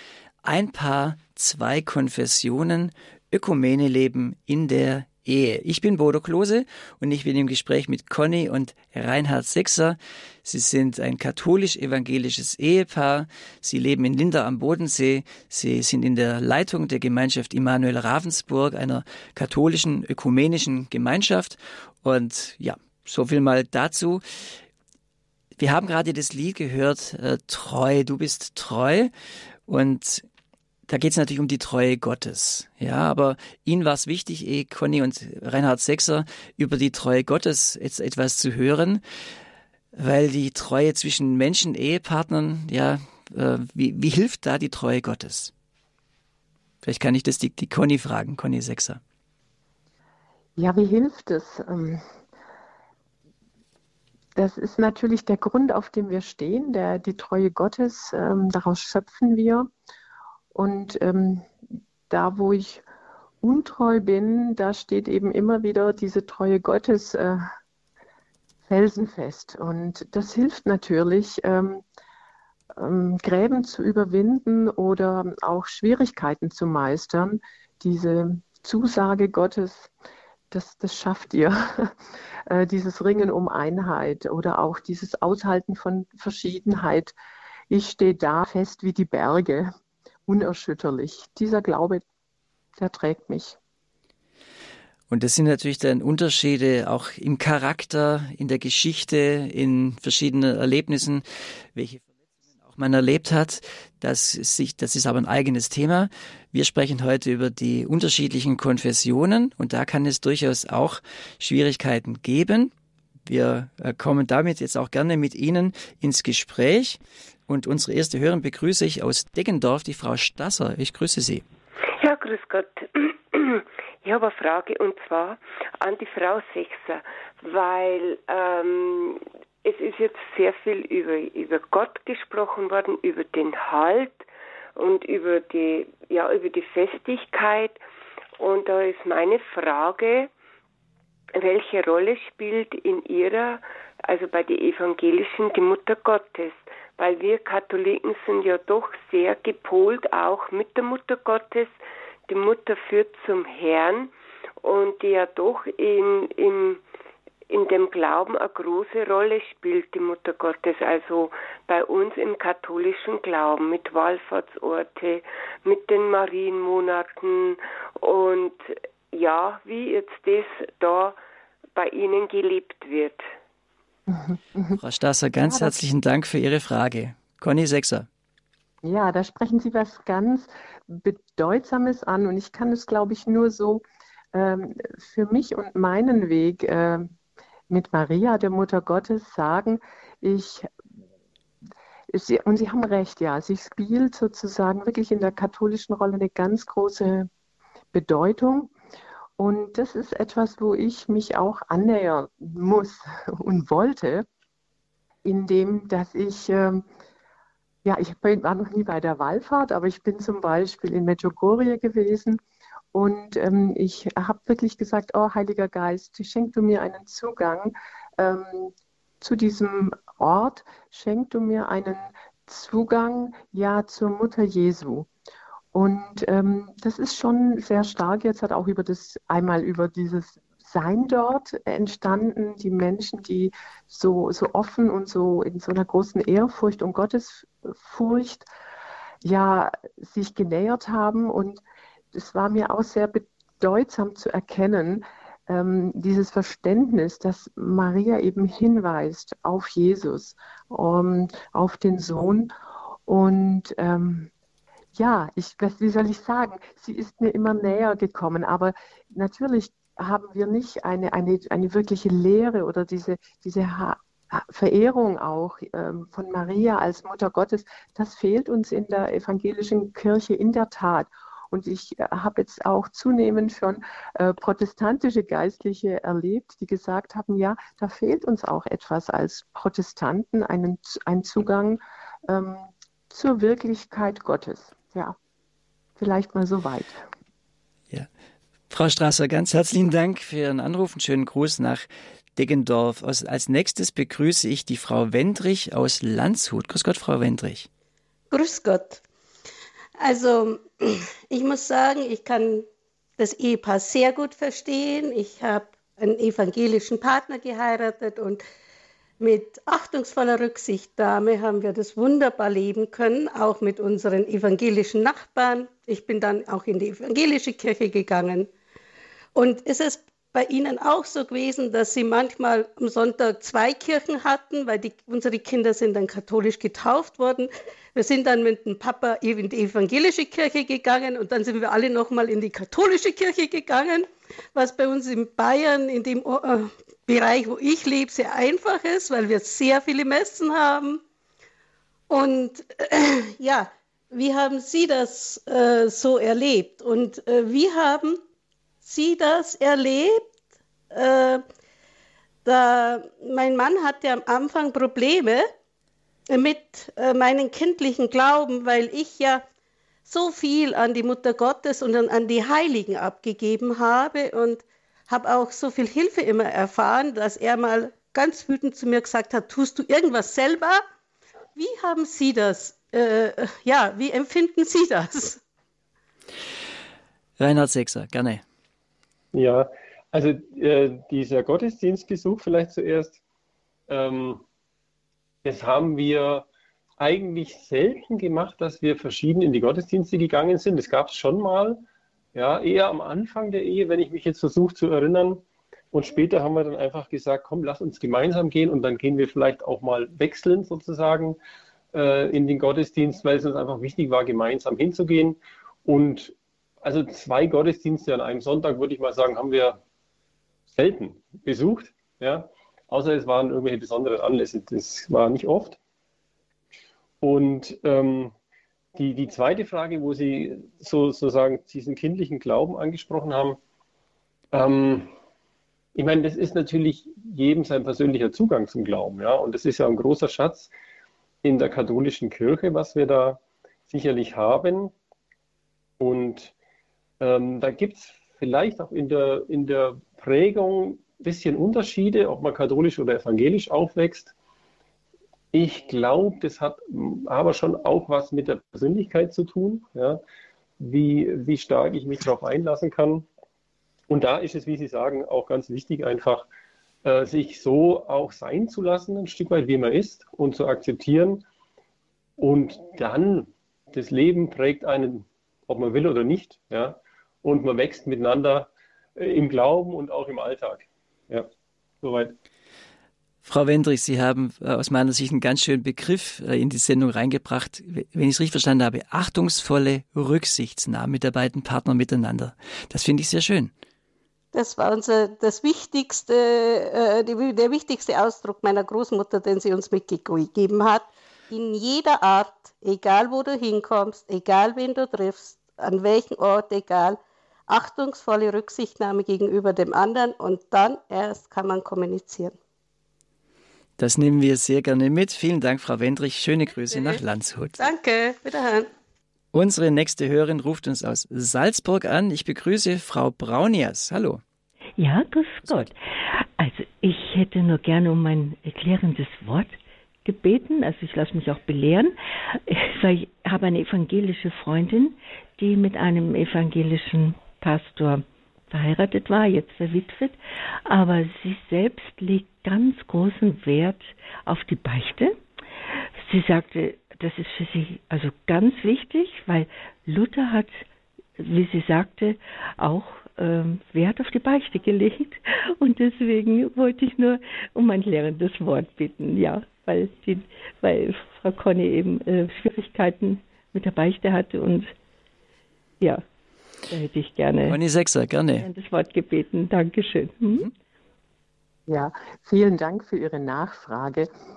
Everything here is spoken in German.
Ein Paar, zwei Konfessionen, Ökumene leben in der Ehe. Ich bin Bodo Klose und ich bin im Gespräch mit Conny und Reinhard Sechser. Sie sind ein katholisch-evangelisches Ehepaar. Sie leben in Linda am Bodensee. Sie sind in der Leitung der Gemeinschaft Immanuel Ravensburg, einer katholischen ökumenischen Gemeinschaft. Und ja, so viel mal dazu. Wir haben gerade das Lied gehört, äh, Treu, du bist treu. Und da geht es natürlich um die Treue Gottes. Ja, aber Ihnen war es wichtig, eh, Conny und Reinhard Sechser, über die Treue Gottes jetzt etwas zu hören, weil die Treue zwischen Menschen, Ehepartnern, ja, äh, wie, wie hilft da die Treue Gottes? Vielleicht kann ich das die, die Conny fragen, Conny Sechser. Ja, wie hilft es? Das ist natürlich der Grund, auf dem wir stehen, der, die Treue Gottes. Ähm, daraus schöpfen wir. Und ähm, da, wo ich untreu bin, da steht eben immer wieder diese Treue Gottes äh, felsenfest. Und das hilft natürlich, ähm, ähm, Gräben zu überwinden oder auch Schwierigkeiten zu meistern. Diese Zusage Gottes, das, das schafft ihr. Äh, dieses Ringen um Einheit oder auch dieses Aushalten von Verschiedenheit. Ich stehe da fest wie die Berge, unerschütterlich. Dieser Glaube, der trägt mich. Und das sind natürlich dann Unterschiede auch im Charakter, in der Geschichte, in verschiedenen Erlebnissen, welche man erlebt hat. Das sich, das ist aber ein eigenes Thema. Wir sprechen heute über die unterschiedlichen Konfessionen und da kann es durchaus auch Schwierigkeiten geben. Wir äh, kommen damit jetzt auch gerne mit Ihnen ins Gespräch. Und unsere erste Hörerin begrüße ich aus Deggendorf, die Frau Stasser. Ich grüße Sie. Ja, grüß Gott. Ich habe eine Frage und zwar an die Frau Sechser, weil ähm, es ist jetzt sehr viel über, über Gott gesprochen worden, über den Halt und über die, ja, über die Festigkeit. Und da ist meine Frage, welche Rolle spielt in ihrer, also bei den Evangelischen, die Mutter Gottes? Weil wir Katholiken sind ja doch sehr gepolt, auch mit der Mutter Gottes, die Mutter führt zum Herrn und die ja doch in, in, in dem Glauben eine große Rolle spielt, die Mutter Gottes. Also bei uns im katholischen Glauben mit Wallfahrtsorte, mit den Marienmonaten und ja, wie jetzt das da bei Ihnen gelebt wird. Frau Stasser, ganz ja, herzlichen Dank für Ihre Frage. Conny Sechser. Ja, da sprechen Sie was ganz Bedeutsames an und ich kann es, glaube ich, nur so ähm, für mich und meinen Weg äh, mit Maria, der Mutter Gottes, sagen. Ich Sie, und Sie haben recht, ja, sie spielt sozusagen wirklich in der katholischen Rolle eine ganz große Bedeutung. Und das ist etwas, wo ich mich auch annähern muss und wollte, indem dass ich ähm, ja, ich war noch nie bei der Wallfahrt, aber ich bin zum Beispiel in Medjugorje gewesen und ähm, ich habe wirklich gesagt, oh Heiliger Geist, schenk du mir einen Zugang ähm, zu diesem Ort, schenk du mir einen Zugang ja zur Mutter Jesu. Und ähm, das ist schon sehr stark jetzt hat auch über das einmal über dieses sein dort entstanden, die Menschen, die so, so offen und so in so einer großen Ehrfurcht und Gottesfurcht ja sich genähert haben. Und es war mir auch sehr bedeutsam zu erkennen, ähm, dieses Verständnis, dass Maria eben hinweist auf Jesus, um, auf den Sohn. Und ähm, ja, ich, wie soll ich sagen, sie ist mir immer näher gekommen. Aber natürlich haben wir nicht eine, eine, eine wirkliche Lehre oder diese, diese Verehrung auch ähm, von Maria als Mutter Gottes, das fehlt uns in der evangelischen Kirche in der Tat. Und ich äh, habe jetzt auch zunehmend schon äh, protestantische Geistliche erlebt, die gesagt haben, ja, da fehlt uns auch etwas als Protestanten, einen, ein Zugang ähm, zur Wirklichkeit Gottes. Ja, vielleicht mal so weit. Ja, Frau Strasser, ganz herzlichen Dank für Ihren Anruf und schönen Gruß nach Deggendorf. Als nächstes begrüße ich die Frau Wendrich aus Landshut. Grüß Gott, Frau Wendrich. Grüß Gott. Also, ich muss sagen, ich kann das Ehepaar sehr gut verstehen. Ich habe einen evangelischen Partner geheiratet und mit achtungsvoller Rücksichtnahme haben wir das wunderbar leben können, auch mit unseren evangelischen Nachbarn. Ich bin dann auch in die evangelische Kirche gegangen und ist es bei Ihnen auch so gewesen, dass Sie manchmal am Sonntag zwei Kirchen hatten, weil die, unsere Kinder sind dann katholisch getauft worden. Wir sind dann mit dem Papa in die evangelische Kirche gegangen und dann sind wir alle nochmal in die katholische Kirche gegangen, was bei uns in Bayern, in dem äh, Bereich, wo ich lebe, sehr einfach ist, weil wir sehr viele Messen haben. Und äh, ja, wie haben Sie das äh, so erlebt? Und äh, wie haben Sie das erlebt, äh, da, mein Mann hatte am Anfang Probleme mit äh, meinem kindlichen Glauben, weil ich ja so viel an die Mutter Gottes und an die Heiligen abgegeben habe und habe auch so viel Hilfe immer erfahren, dass er mal ganz wütend zu mir gesagt hat, tust du irgendwas selber? Wie haben Sie das? Äh, ja, wie empfinden Sie das? Reinhard Sechser, gerne. Ja, also äh, dieser Gottesdienstbesuch vielleicht zuerst, ähm, das haben wir eigentlich selten gemacht, dass wir verschieden in die Gottesdienste gegangen sind. Das gab es schon mal, ja, eher am Anfang der Ehe, wenn ich mich jetzt versuche zu erinnern. Und später haben wir dann einfach gesagt, komm, lass uns gemeinsam gehen und dann gehen wir vielleicht auch mal wechseln sozusagen äh, in den Gottesdienst, weil es uns einfach wichtig war, gemeinsam hinzugehen. Und also zwei Gottesdienste an einem Sonntag, würde ich mal sagen, haben wir selten besucht. Ja? Außer es waren irgendwelche besonderen Anlässe. Das war nicht oft. Und ähm, die, die zweite Frage, wo Sie so, sozusagen diesen kindlichen Glauben angesprochen haben, ähm, ich meine, das ist natürlich jedem sein persönlicher Zugang zum Glauben, ja, und das ist ja ein großer Schatz in der katholischen Kirche, was wir da sicherlich haben. Und ähm, da gibt es vielleicht auch in der, in der Prägung ein bisschen Unterschiede, ob man katholisch oder evangelisch aufwächst. Ich glaube, das hat aber schon auch was mit der Persönlichkeit zu tun, ja? wie, wie stark ich mich darauf einlassen kann. Und da ist es, wie Sie sagen, auch ganz wichtig, einfach äh, sich so auch sein zu lassen, ein Stück weit, wie man ist und zu akzeptieren. Und dann, das Leben prägt einen, ob man will oder nicht, ja, und man wächst miteinander äh, im Glauben und auch im Alltag. Ja, soweit. Frau Wendrich, Sie haben äh, aus meiner Sicht einen ganz schönen Begriff äh, in die Sendung reingebracht, wenn ich es richtig verstanden habe, achtungsvolle Rücksichtnahme der beiden Partner miteinander. Das finde ich sehr schön. Das war unser, das wichtigste, äh, der wichtigste Ausdruck meiner Großmutter, den sie uns mitgegeben hat. In jeder Art, egal wo du hinkommst, egal wen du triffst, an welchem Ort, egal, achtungsvolle Rücksichtnahme gegenüber dem anderen und dann erst kann man kommunizieren. Das nehmen wir sehr gerne mit. Vielen Dank, Frau Wendrich. Schöne Grüße nach Landshut. Danke, wiederhören. Unsere nächste Hörerin ruft uns aus Salzburg an. Ich begrüße Frau Braunias. Hallo. Ja, grüß Gott. Also ich hätte nur gerne um ein erklärendes Wort gebeten. Also ich lasse mich auch belehren. Ich habe eine evangelische Freundin, die mit einem evangelischen Pastor verheiratet war, jetzt verwitwet, aber sie selbst legt ganz großen Wert auf die Beichte. Sie sagte, das ist für sie also ganz wichtig, weil Luther hat, wie sie sagte, auch ähm, Wert auf die Beichte gelegt und deswegen wollte ich nur um ein lehrendes Wort bitten, ja, weil die, weil Frau Conny eben äh, Schwierigkeiten mit der Beichte hatte und ja, da hätte ich gerne. Conny Sechser, gerne. Das Wort gebeten. Dankeschön. Hm? Mhm. Ja, vielen Dank für Ihre Nachfrage.